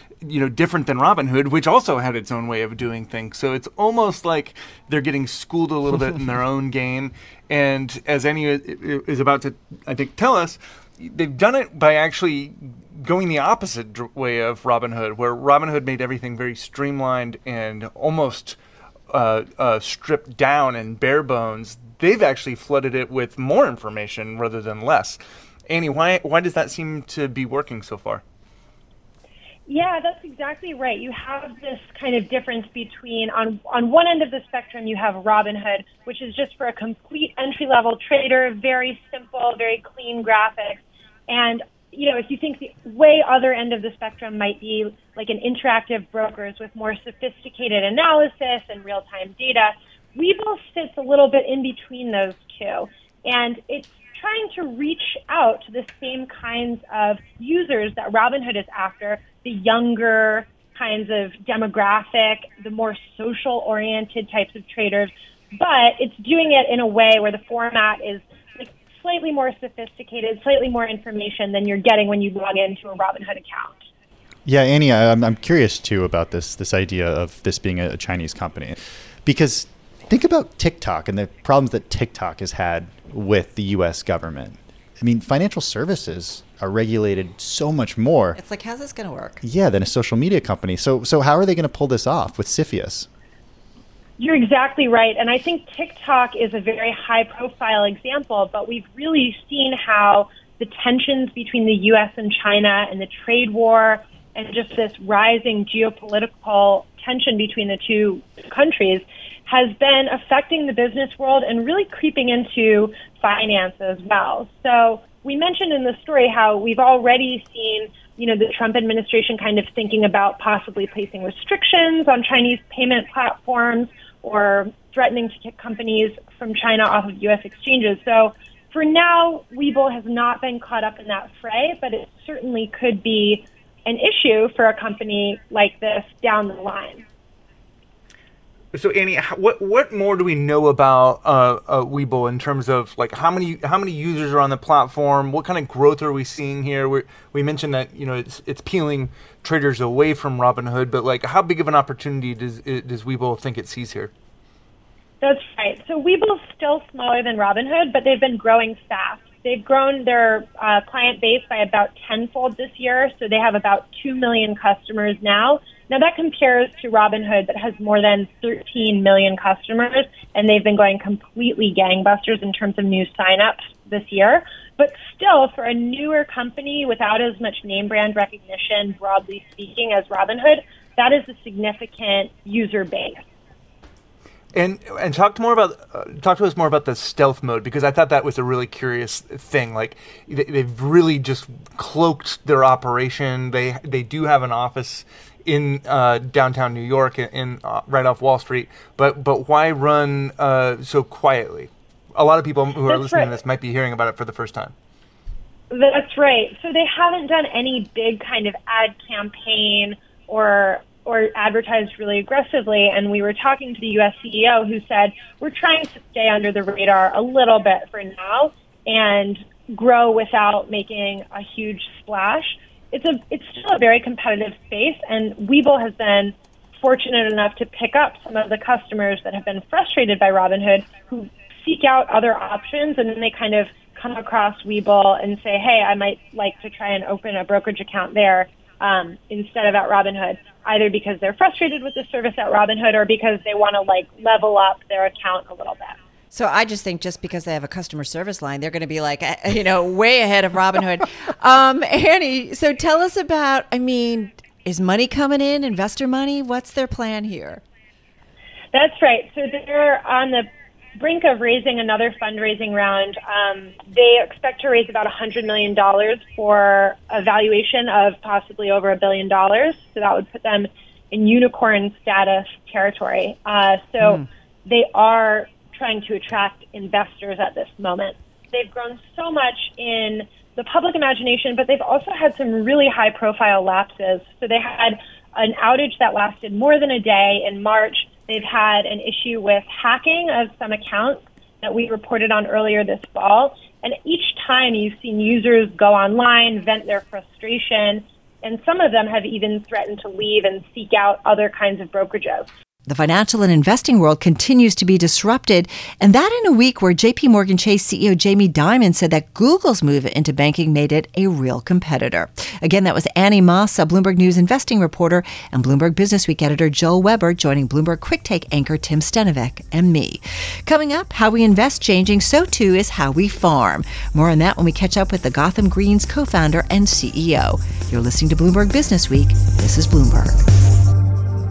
you know different than Robinhood, which also had its own way of doing things. So it's almost like they're getting schooled a little bit in their own game. And as Annie is about to, I think, tell us, they've done it by actually going the opposite way of Robinhood, where Robinhood made everything very streamlined and almost uh, uh, stripped down and bare bones. They've actually flooded it with more information rather than less. Annie, why why does that seem to be working so far? Yeah, that's exactly right. You have this kind of difference between on on one end of the spectrum you have Robinhood, which is just for a complete entry level trader, very simple, very clean graphics. And you know, if you think the way other end of the spectrum might be like an interactive brokers with more sophisticated analysis and real time data, Webull sits a little bit in between those two. And it's trying to reach out to the same kinds of users that Robinhood is after, the younger kinds of demographic, the more social oriented types of traders, but it's doing it in a way where the format is slightly more sophisticated, slightly more information than you're getting when you log into a Robinhood account. Yeah, Annie, I'm, I'm curious too about this this idea of this being a Chinese company, because think about TikTok and the problems that TikTok has had with the U.S. government. I mean, financial services are regulated so much more. It's like, how's this going to work? Yeah, than a social media company. So, so how are they going to pull this off with CFIUS? You're exactly right. And I think TikTok is a very high profile example, but we've really seen how the tensions between the U.S. and China and the trade war and just this rising geopolitical tension between the two countries has been affecting the business world and really creeping into finance as well. So we mentioned in the story how we've already seen, you know, the Trump administration kind of thinking about possibly placing restrictions on Chinese payment platforms or threatening to kick companies from China off of U.S. exchanges. So for now, Webull has not been caught up in that fray, but it certainly could be an issue for a company like this down the line. So Annie, what what more do we know about uh, uh, in terms of like how many how many users are on the platform? What kind of growth are we seeing here? we we mentioned that you know it's it's peeling traders away from Robinhood, but like how big of an opportunity does does Webull think it sees here? That's right. So Webull's still smaller than Robinhood, but they've been growing fast. They've grown their uh, client base by about tenfold this year, so they have about two million customers now now that compares to Robinhood that has more than 13 million customers, and they've been going completely gangbusters in terms of new signups this year. But still, for a newer company without as much name brand recognition, broadly speaking, as Robinhood, that is a significant user base. And and talk more about uh, talk to us more about the stealth mode because I thought that was a really curious thing. Like they, they've really just cloaked their operation. They they do have an office in uh, downtown New York, in, in uh, right off Wall Street. But but why run uh, so quietly? A lot of people who are That's listening right. to this might be hearing about it for the first time. That's right. So they haven't done any big kind of ad campaign or or advertised really aggressively. And we were talking to the U.S. CEO who said we're trying to stay under the radar a little bit for now and grow without making a huge splash it's a it's still a very competitive space, and Webull has been fortunate enough to pick up some of the customers that have been frustrated by Robinhood, who seek out other options, and then they kind of come across Webull and say, "Hey, I might like to try and open a brokerage account there." Um, instead of at Robinhood, either because they're frustrated with the service at Robinhood or because they want to like level up their account a little bit. So I just think just because they have a customer service line, they're going to be like, eh, you know, way ahead of Robinhood. um, Annie, so tell us about, I mean, is money coming in, investor money? What's their plan here? That's right. So they're on the brink of raising another fundraising round. Um, they expect to raise about $100 million for a valuation of possibly over a billion dollars. So that would put them in unicorn status territory. Uh, so mm. they are trying to attract investors at this moment. They've grown so much in the public imagination, but they've also had some really high profile lapses. So they had an outage that lasted more than a day in March. They've had an issue with hacking of some accounts that we reported on earlier this fall. And each time you've seen users go online, vent their frustration, and some of them have even threatened to leave and seek out other kinds of brokerages. The financial and investing world continues to be disrupted, and that in a week where JP Morgan Chase CEO Jamie Dimon said that Google's move into banking made it a real competitor. Again, that was Annie Moss, a Bloomberg News investing reporter, and Bloomberg Business Week editor Joel Weber joining Bloomberg Quick Take anchor Tim Stenovec and me. Coming up, how we invest changing, so too is how we farm. More on that when we catch up with the Gotham Greens co-founder and CEO. You're listening to Bloomberg Business Week. This is Bloomberg.